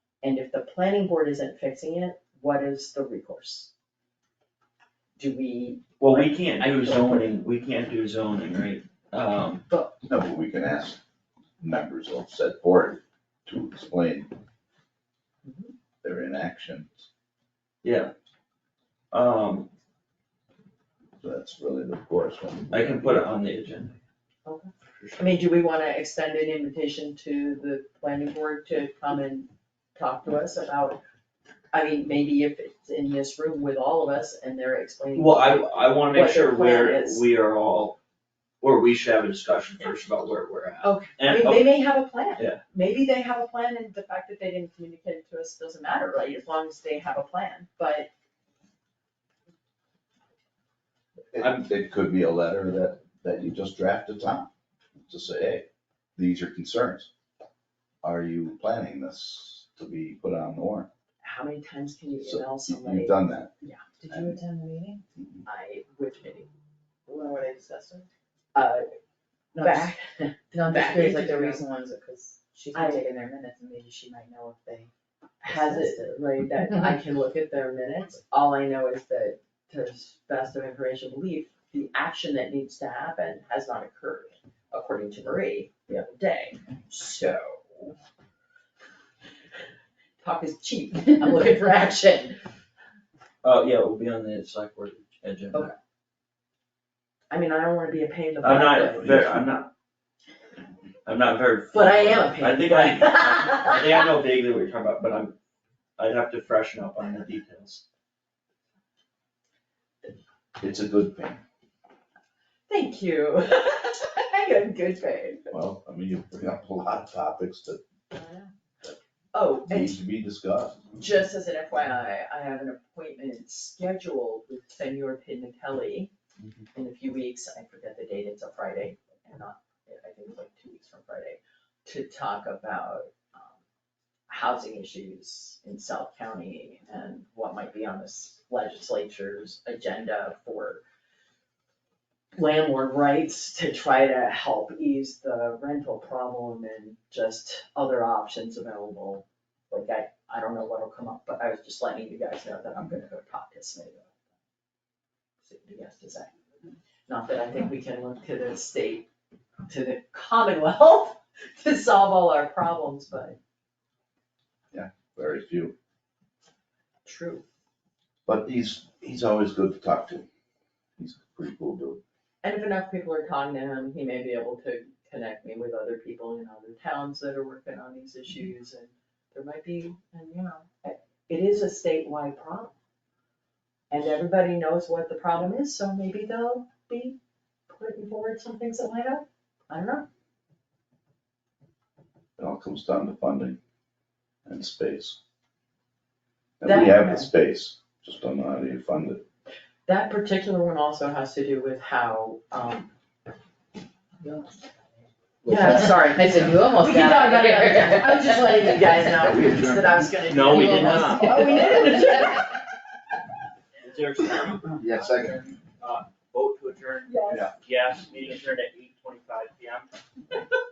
And if the planning board isn't fixing it, what is the recourse? Do we, Well, we can't do zoning, we can't do zoning, right? Um, No, but we can ask members of said board to explain their inactions. um, So That's really the course one. I can put it on the agenda. Okay. For I sure. mean, do we wanna extend an invitation to the planning board to come and talk to us about, I mean, maybe if it's in this room with all of us and they're explaining. Well, I, I wanna make What your sure plan where is. we are all, or we should have a discussion first about where we're at. Okay. I And- mean, they may have a plan. Yeah. Maybe they have a plan and the fact that they didn't communicate it to us doesn't matter, right, as long as they have a plan, but I'm- It, it could be a letter that, that you just draft to Tom, to say, hey, these are concerns. Are you planning this to be put on the warrant? how many times can you So, email You- somebody? You've done that. Yeah, Did you attend the meeting? I, which meeting? When were they discussing? Uh, No, just- back, No, I'm just back curious, like ages the ago. reason was, because she's been I- taking their minutes and maybe she might know if they. has it, right, that I can look at their minutes, all I know is that to best of information belief, the action that needs to happen has not occurred, according to Marie the other day, so. Talk is cheap, I'm looking for action. Oh, yeah, it will be on the select board agenda. Okay. I mean, I don't wanna be a pain in the butt. I'm not, but- very- I'm not, I'm not very. But I am a pain. I think I, I think I know vaguely what you're talking about, but I'm, I'd have to freshen up on the details. It's a good thing. Thank you. I am good faith. Well, I mean, you bring up a lot of topics that Oh, need and to be discussed. just as an FYI, I have an appointment scheduled with Senor Pinnatelli in a few weeks. I forget the date, it's a Friday, and not, I think it's like two weeks from Friday, to talk about um, housing issues in South County and what might be on this legislature's agenda for landlord rights to try to help ease the rental problem and just other options available. Like I, I don't know what'll come up, but I was just letting you guys know that I'm gonna go talk to Smitty. about it. See what he has to say. Not that I think we can look to the state, to the Commonwealth to solve all our problems, but Very few. true. But he's, he's always good to talk to. He's a pretty cool dude. And if enough people are talking to him, he may be able to connect me with other people in other towns that are working on these issues and there might be, and you know, it- it is a statewide problem. And everybody knows what the problem is, so maybe they'll be putting forward some things that might help. I don't know. It all comes down to funding and space. And That- we have the space, just don't know how to fund it. That particular one also has to do with how, um, yeah, sorry. I said, you We almost can got talk about it it." another time. I was just letting you guys know that I was gonna. do No, we that. did not. Oh, we did? Is there some Yeah, second. vote to adjourn? Yes. Yes, meeting adjourned at eight twenty-five PM.